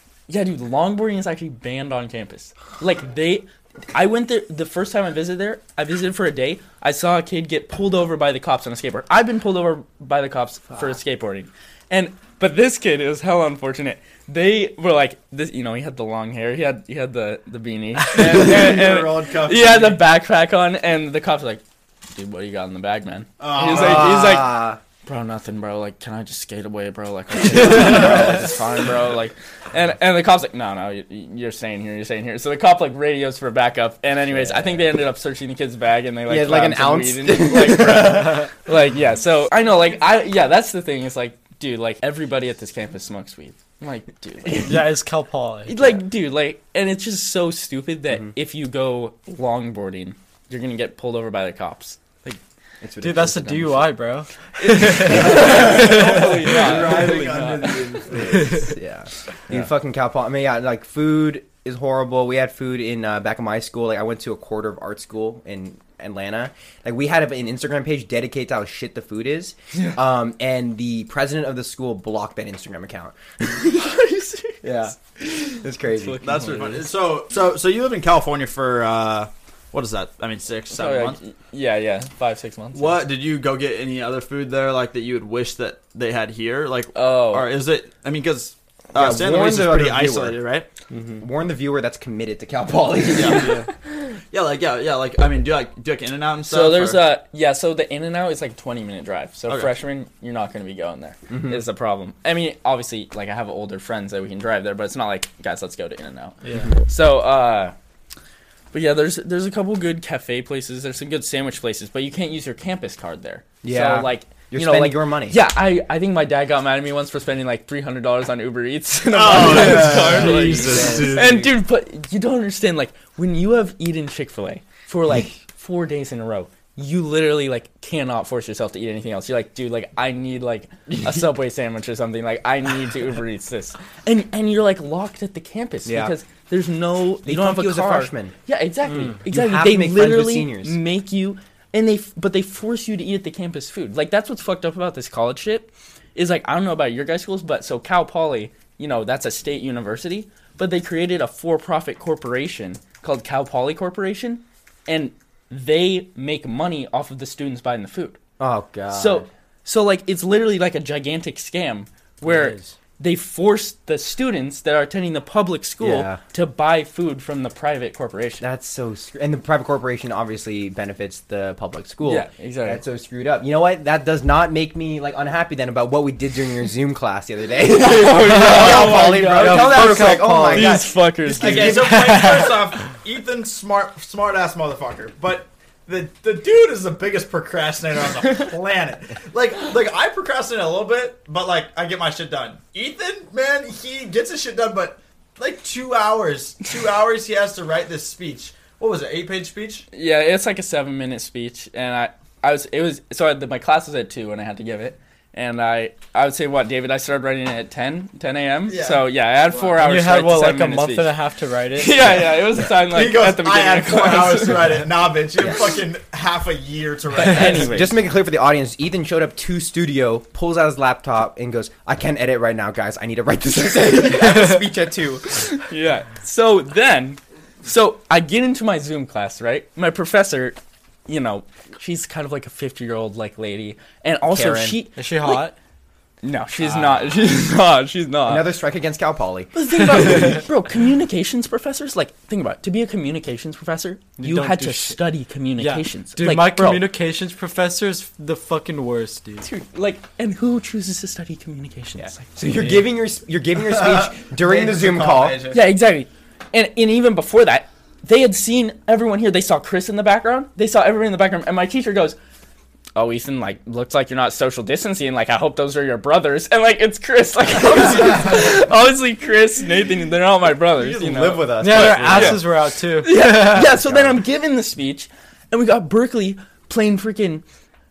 yeah, dude, longboarding is actually banned on campus. Like, they. I went there the first time I visited there. I visited for a day. I saw a kid get pulled over by the cops on a skateboard. I've been pulled over by the cops for skateboarding, and but this kid is hell unfortunate. They were like this, you know. He had the long hair. He had he had the the beanie. And, and- and- he had the backpack on, and the cops like, "Dude, what do you got in the bag, man?" Oh. he's like, he's like, bro, nothing, bro. Like, can I just skate away, bro? Like, I'm bro. Like, it's fine, bro. Like, and and the cops like, no, no, you, you're staying here, you're staying here. So the cop like radios for backup, and anyways, I think they ended up searching the kid's bag, and they like Yeah, like an ounce. in like, like, yeah. So I know, like, I yeah, that's the thing. Is like, dude, like everybody at this campus smokes weed. I'm like, dude, like, Yeah, it's Cal Poly. like, dude, like, and it's just so stupid that Mm-hmm. if you go longboarding, you're gonna get pulled over by the cops. Like, It's Dude, that's a DUI, bro. totally. Driving under the influence. yeah. Dude, fucking Cal Poly. I mean, yeah, like food is horrible. We had food in uh, back in my school. Like I went to a quarter of art school in Atlanta. Like we had an Instagram page dedicated to how shit the food is. Um, and the president of the school blocked that Instagram account. yeah, it's crazy. That's really funny. So, so, so you live in California for uh, what is that? I mean, six, seven months. yeah, yeah, five, six months. What did you go get any other food there, like that you would wish that they had here? Like, Oh, or is it? I mean, because uh, Yeah, San warn Luis is pretty isolated, right? Warn the viewer that's committed to Cal Poly. yeah, yeah, like yeah, yeah, like I mean, do you like do you like In and Out and stuff? so there's or- a yeah. So the In and Out is like 20 minute drive. So Okay. freshman, you're not going to be going there. Mm-hmm. Is the problem? I mean, obviously, like I have older friends that we can drive there, but it's not like guys, let's go to In and Out. Yeah. So, uh, but yeah, there's there's a couple good cafe places. There's some good sandwich places, but you can't use your campus card there. Yeah. So like You're you know, spending like your money. yeah, I I think my dad got mad at me once for spending like three hundred dollars on Uber Eats. and I'm Oh, like, yeah. card, like- Jesus, dude. and dude, but you don't understand. Like when you have eaten Chick Fil A for like four days in a row, you literally like cannot force yourself to eat anything else. You're like, dude, like I need like a Subway sandwich or something. Like I need to Uber Eats this, and and you're like locked at the campus Yeah. because there's no They you don't have funk a you as a car. freshman. Yeah, exactly, mm. exactly. have they to make literally make you, and they but they force you to eat at the campus food. Like that's what's fucked up about this college shit. Is like I don't know about your guys' schools, but so Cal Poly, you know, that's a state university, but they created a for-profit corporation called Cal Poly Corporation, and they make money off of the students buying the food. Oh god. So, so like it's literally like a gigantic scam where. They force the students that are attending the public school Yeah. to buy food from the private corporation. That's so scr- and the private corporation obviously benefits the public school. Yeah, exactly. That's so screwed up. You know what? That does not make me like unhappy then about what we did during your Zoom class the other day. Cal Poly, bro. God. Tell that Fuck real quick. Cal Oh my Poly. god. These fuckers. dude. Okay, so wait, first off, Ethan smart, smart ass motherfucker, but the the dude is the biggest procrastinator on the planet. Like, like I procrastinate a little bit, but like I get my shit done. Ethan, man, he gets his shit done, but like two hours, two hours he has to write this speech. What was it? Eight page speech? Yeah, it's like a seven minute speech, and I, I was, it was, so I, the, my class was at two, and I had to give it, and I, I would say what, David, I started writing it at 10, 10 a.m. Yeah. So yeah, I had four Wow. hours. You had write what, like a month speech. and a half to write it. yeah, yeah, it was a time like he goes, at the I had four hours to write it. Nah, bitch, you have fucking half a year to write it. Anyways. Just to make it clear for the audience, Ethan showed up to studio, pulls out his laptop, and goes, "I can't edit right now, guys. I need to write this essay. I have a speech at two. Yeah. So then, so I get into my Zoom class, right? My professor, you know, she's kind of like a 50 year old like lady, and also Karen. she Is she hot? No, she's ah. not. She's not. She's not. Another strike against Cal Poly. But the thing about bro, communications professors, like, think about it. To be a communications professor, You you, had to shit. study Yeah, communications. dude, like, my bro, communications professor is the fucking worst, dude. dude, like, and who chooses to study communications? Yeah. Like, So you're giving your you're giving your speech during the Zoom call. yeah, exactly. And and even before that, they had seen everyone here. They saw Chris in the background. They saw everyone in the background, and my teacher goes. Oh, Ethan, like, looks like you're not social distancing. Like, I hope those are your brothers. And, like, it's Chris. Like, obviously, obviously Chris, Nathan, they're not my brothers. You, know? live with us. Yeah, their yeah. asses were out too. yeah, yeah. So then I'm giving the speech, and we got Berkeley playing freaking